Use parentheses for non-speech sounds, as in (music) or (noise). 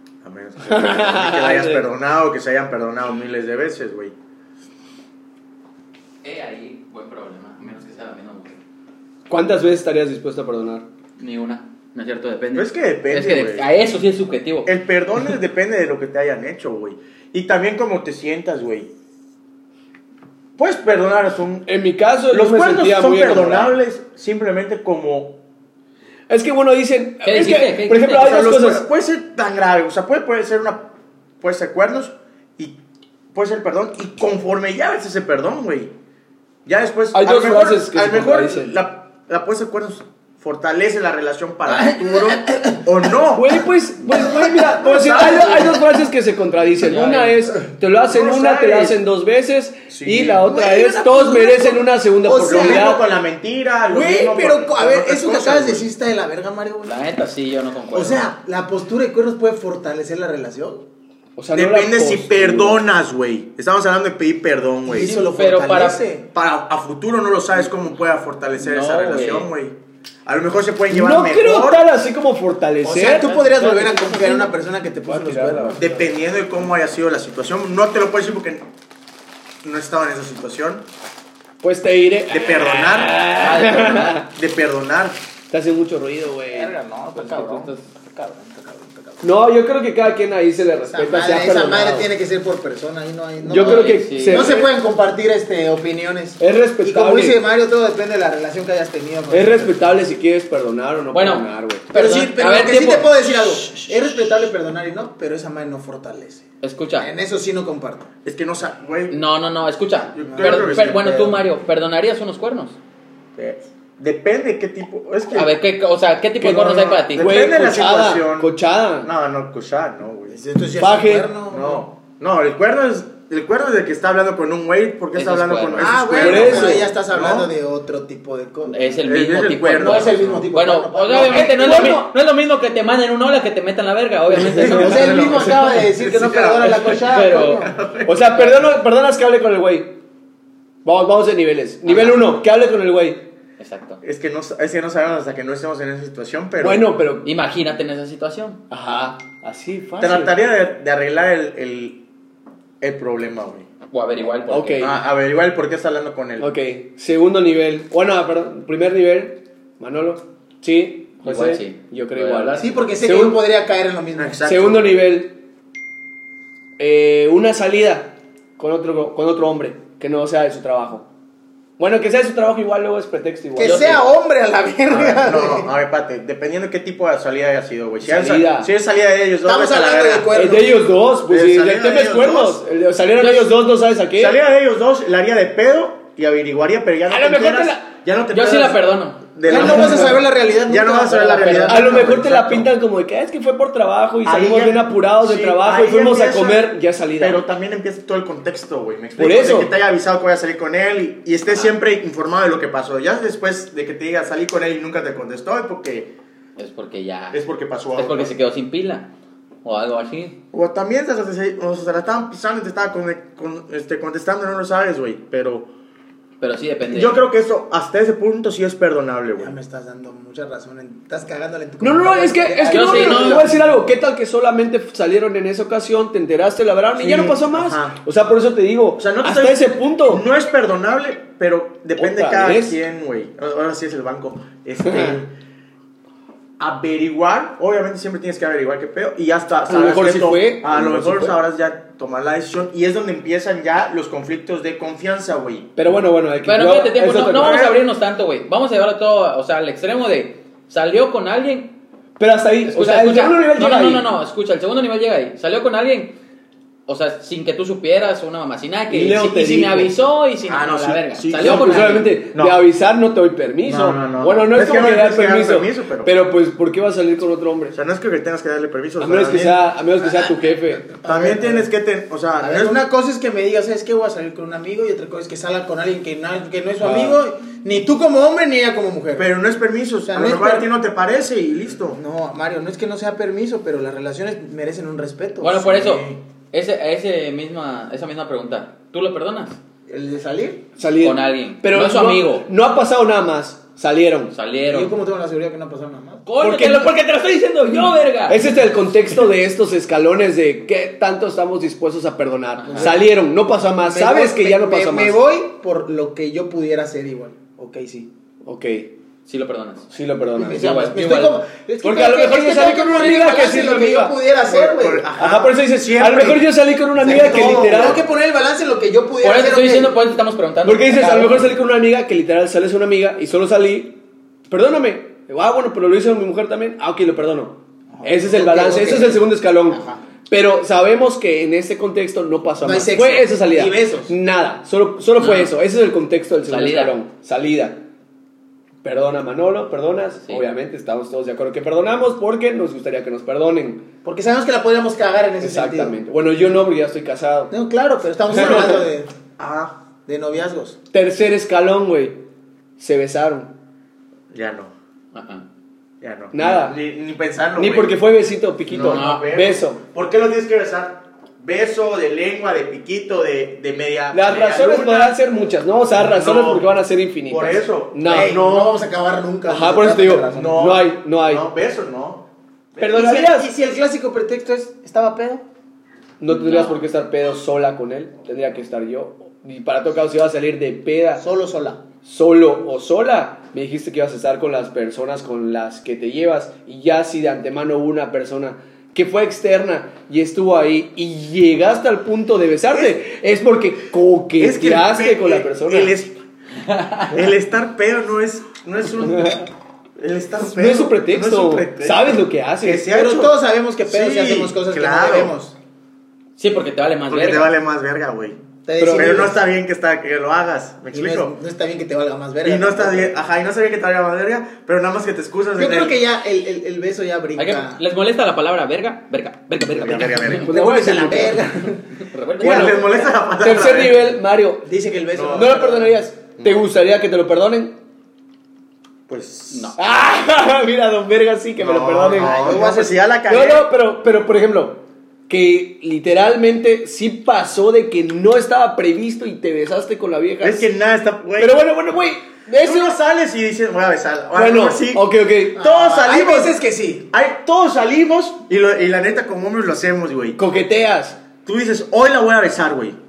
A menos que, (laughs) que la hayas perdonado, que se hayan perdonado miles de veces, güey. Eh, ahí, buen problema. A menos que sea la misma mujer. ¿Cuántas veces estarías dispuesto a perdonar? Ni una. No es cierto, depende. Pero es que depende, Es que de- güey. Eh, a eso sí es subjetivo. El perdón es- depende de lo que te hayan hecho, güey. Y también cómo te sientas, güey. Puedes perdonar a un. En mi caso, yo Los me cuernos sentía son muy enamorado. perdonables simplemente como Es que bueno, dicen. ¿Qué es dijiste? que, ¿Qué por ejemplo, dijiste? hay O sea, dos los cosas. cuer- Puede ser tan grave, o sea, puede, puede ser una. Puede ser cuernos y puede ser perdón. Y conforme ya ves ese perdón, güey. Ya después. Hay a dos lo mejor, frases que a se lo mejor contradicen. la, la puesta de cuernos fortalece la relación para el futuro o no. Güey, pues, pues, güey, mira, te voy a decir, hay, hay dos frases que se contradicen. Ya, Una ya. es, te lo hacen No una, te lo sabes. hacen dos veces. Sí. Y la otra Güey, es, una todos cosa- merecen una segunda o sea, lo mismo oportunidad. con la Ah, mentira. lo Güey, mismo pero con- co- a con ver, otras eso que cosas, acabas de güey. decir está de la verga, Mario. güey. La neta, sí, yo no concuerdo. O sea, la postura de cuernos puede fortalecer la relación. O sea, no la Depende si postura. perdonas, güey. Estamos hablando de pedir perdón, y güey. eso lo pero para- fortalece. Para a futuro no lo sabes cómo pueda fortalecer No, esa güey. relación, güey. A lo mejor se pueden llevar No mejor. creo tal así como O fortalecer. sea, tú podrías volver a Espérate, confiar en una persona que te puso Voy a los tirar la- cuernos. Dependiendo de cómo haya sido la situación, no te lo puedo decir porque no estaba en esa situación. Pues te iré. De perdonar, Ah, de verdad. de perdonar. Te hace mucho ruido, güey. Verga, no, pues cabrón. No, yo creo que cada quien ahí se le Esa respeta. se ha madre, esa madre perdonado. tiene que ser por persona, ahí no hay. No, Yo no, creo hay- que sí. se- no se pueden compartir este, opiniones. es Y como dice respetable. Mario, todo depende de la relación que hayas tenido. con- Es respetable si quieres perdonar o no Bueno. perdonar, güey. Pero Perdón. sí, pero A ver, lo que sí tiempo. te puedo decir algo. Es respetable perdonar y no, pero esa madre no fortalece. Escucha. En eso sí no comparto. Es que no sa- güey. No, no, no, escucha. Yo creo Pero- que sí, pero- bueno, pero- tú, Mario, ¿perdonarías unos cuernos? eh, Depende qué tipo. Es que. A ver, ¿qué, o sea, ¿qué tipo de Que no, cuernos no, hay para no. ti? Güey, Depende de la cochada, situación. Cochada. No, no, cuchar, no, güey. Entonces ya Faje. es un cuerno. No, no, el cuerno es. El cuerno es de que está hablando con un güey. ¿Por qué está Ese es hablando cuerno. con Ah, ese bueno, Por pero eso. ahí ya estás ¿No? hablando de otro tipo de cosa. Es el Es- mismo es el tipo cuerno. No es el mismo no. tipo. de Bueno, cuerno, papá. obviamente no es, lo Cuerno. mismo, no es lo mismo que te manden una ola que te metan la verga, (laughs) obviamente. eso (laughs) O sea, él mismo no. acaba de decir que no Sí, perdona claro. la cochada. Pero- coño. O sea, perdono, perdonas que hable con el güey. Vamos, vamos de niveles. Nivel 1, que hable con el güey. Exacto. Es que, no, es que no sabemos hasta que no estemos en esa situación, pero. Bueno, pero. Imagínate en esa situación. Ajá, así, fácil. Trataría de, de arreglar el, el, el problema, güey. Ah, O averiguar el por qué. Ok. A- averiguar el por qué está hablando con él. Ok, segundo nivel. Bueno, ah, perdón, primer nivel. Manolo. Sí, José. Igual sí. Yo creo Voy a igual. hablar. Sí, porque sé que Segun- yo podría caer en lo mismo. Exacto. Segundo nivel. Eh, una salida con otro, con otro hombre que no sea de su trabajo. Bueno, que sea de su trabajo igual luego es pretexto igual. Que Yo sé. sea hombre a la A ver, verga. Ah, no, güey. no, a ver, espérate, dependiendo de qué tipo de salida haya sido, güey. Si, hay Salida. sal- si es salida de ellos, dos, Estamos vete a la hablando de verga. cuer- El de ellos dos, pues El si salir el de tema es Eh, ellos cuernos. dos. Pues, El de- salieron ellos dos, no sabes a qué. Salida de ellos dos, la haría de pedo y averiguaría, pero ya no A te lo mejor te enteras- la- ya no te Yo sí enteras la perdono. de ya la- no vas a saber la realidad. Ya no nunca. vas a saber la realidad. A lo mejor te la Exacto. pintan como de que "Ah, es que fue por trabajo y Ahí salimos ya- bien apurados del sí, trabajo y ahí fuimos a empieza- comer, ya salida. Pero también empieza todo el contexto, güey. Me explico. Por eso. De que te haya avisado que voy a salir con él y, y estés siempre informado de lo que pasó. Ya después de que te diga salí con él y nunca te contestó, es porque, Es porque ya. es porque pasó Es algo. porque se quedó sin pila. O algo así. O también se, se- se- o se la estaban pisando y te estaba con- con- este, contestando, no lo sabes, güey. Pero Pero sí depende. Yo creo que eso, hasta ese punto, sí es perdonable, güey. Ya me estás dando mucha razón. en- Estás cagándole en tu No, no, no, comentario. es que, es que Yo no, sí, pero no, te no. voy a decir algo. ¿Qué tal que solamente salieron en esa ocasión, te enteraste, la verdad, y Sí, ya no pasó más? ajá. O sea, por eso te digo, O sea, no te hasta estoy- ese punto. No es perdonable, pero depende Otra de cada vez. quien, güey. Ahora sí es el banco. Este. averiguar, obviamente siempre tienes que averiguar qué pedo. Y hasta lo mejor sí esto. fue, A lo mejor sabrás ya tomar la decisión. Y es donde empiezan ya los conflictos de confianza, güey. Pero bueno, bueno, hay que Pero yo- espérate, tiempo, eso no, te- no vamos a abrirnos tanto, güey. Vamos a llevarlo todo, o sea, al extremo de salió con alguien. Pero hasta ahí, o Escucha, sea, el escucha. segundo nivel no, llega no, ahí. no, no, no, escucha, el segundo nivel llega ahí. Salió con alguien, o sea, sin que tú supieras, una mamacina que Y Leo si- y, te si me dijo. avisó y si Ah, no, la sí, verga. sí, Salió No, con pues alguien. obviamente No. de avisar no te doy permiso. No, no, no. Bueno, no es, Es que como no que, le dar tienes que dar permiso, permiso, pero... pero- pues ¿por qué vas a salir con otro hombre? O sea, no es que tengas que darle permiso. A o sea, menos que también- sea, a menos que sea tu jefe. También tienes que. ten- o sea, A no ver, es una. una cosa es que me digas, ¿sabes qué? Voy a salir con un amigo y otra cosa es que salga con alguien que no, que no es su Ah. amigo, ni tú como hombre ni ella como mujer. Pero no es permiso. O sea, sea, a no lo es mejor per- a ti no te parece y listo. No, Mario, no es que no sea permiso, pero las relaciones merecen un respeto. Bueno, por Sí. eso, ese, ese misma, esa misma pregunta, ¿tú lo perdonas? ¿El de salir? Salir. Con alguien. Pero No es su amigo. No ha pasado nada más. Salieron. Salieron. Yo como tengo la seguridad que no ha pasado nada más. Coño, Porque- te lo- porque te lo estoy diciendo yo, verga. Ese Mm. es este el contexto de estos escalones de qué tanto estamos dispuestos a perdonar. Salieron, no pasa más. Me Sabes voy- que ya me- no pasa me- más. Me voy por lo que yo pudiera hacer igual. Ok, sí. Ok, Sí lo perdonas. sí lo perdonas. O sea, igual, me igual. estoy como- es que Porque a tengo lo que- mejor es yo que salí tengo con una poner en amiga que balance sí lo lo que yo iba. pudiera hacer, Por- güey. por- Ajá, por eso dices, Siempre. a lo mejor yo salí con una amiga que Todo. literal... Tengo que poner el balance en lo que yo pudiera Por eso te hacer. estoy ok. diciendo, por eso te estamos preguntando. Porque dices, a Cabrón. lo mejor salí con una amiga que literal sales con una amiga y solo salí, perdóname. Digo, Ah, bueno, pero lo hice con mi mujer también. Ah, ok, lo perdono. Ese es el Ok, balance, ok. ese es el segundo escalón. Ajá. Pero sabemos que en este contexto no pasó No hay más. sexo, fue esa salida. ni besos. Nada, solo, solo fue Nada. eso. Ese es el contexto del segundo Salida. escalón. Salida. Perdona Manolo, perdonas. Sí. Obviamente estamos todos de acuerdo que perdonamos porque nos gustaría que nos perdonen. Porque sabemos que la podríamos cagar en ese sentido. Exactamente. Bueno, yo no, porque ya estoy casado. No, claro, pero estamos hablando de, Ah, de noviazgos. Tercer escalón, güey. Se besaron. ya no. Ajá. Ya no. Nada. Ni, ni pensarlo. Ni güey. porque fue besito, piquito. No, no, pero- Ah, beso. ¿Por qué lo tienes que besar? Beso, de lengua, de piquito, de, de media. Las media razones luna. podrán ser muchas, ¿no? O sea, razones No, porque van a ser infinitas. por eso. No. Ey, no. vamos a acabar nunca. Ajá, por eso te digo. Razón. No hay, no hay. No, besos no. ¿Y si, ¿Perdonarías? y si el clásico pretexto es, estaba pedo? No tendrías por qué estar pedo sola con él. Tendría que estar yo. Y para tocar si vas a salir de peda Solo, sola. solo o sola, me dijiste que ibas a estar con las personas con las que te llevas. Y ya si de antemano hubo una persona que fue externa y estuvo ahí y llegaste al punto de besarte, es, porque el coqueteaste pe- con la el- persona. El, es- el estar pedo no es, no es un. El estar pedo. no es su pretexto. no es un pretexto. Sabes lo que haces. Que se ha Pero hecho- todos sabemos que pedo si Sí, hacemos cosas que claro. no debemos. Sí, porque te vale más Porque te verga. vale más verga, güey. Te Pero- decidimos. Pero no está bien que, está, que lo hagas. ¿Me Y no, es- explico? no está bien que te valga más verga. Y no está tampoco. bien, ah, ajá, y no sabía que te valga más verga, pero nada más que te excusas Yo en creo el- que ya el, el- el beso ya Hay que- brinca. ¿Les molesta la palabra verga? Verga, verga, verga, Verga, verga. verga, Pues te voy a decir la lo que- verga. (laughs) Revuelve. Mira, Bueno, les molesta la palabra. ¿eh? Tercer verga. nivel, Mario. (laughs) Dice que el beso. No lo perdonarías. ¿Te gustaría que te lo perdonen? (laughs) Pues. No. ¡Ah! Mira, don Verga, sí, que me lo No, perdonen. no, No, yo voy a hacer- si ya la no, cagué. pero, pero por ejemplo, que literalmente sí pasó de que no estaba previsto y te besaste con la vieja. Es que nada está, güey. Pero bueno, bueno, güey. de Tú Eso no sales y dices, voy a besarla. O a lo Bueno, mejor sí. ok, ok. Todos Ah, salimos. Hay veces que sí. Ay, todos salimos y, lo- y la neta, como hombres lo hacemos, güey. Coqueteas. Tú dices, hoy la voy a besar, güey.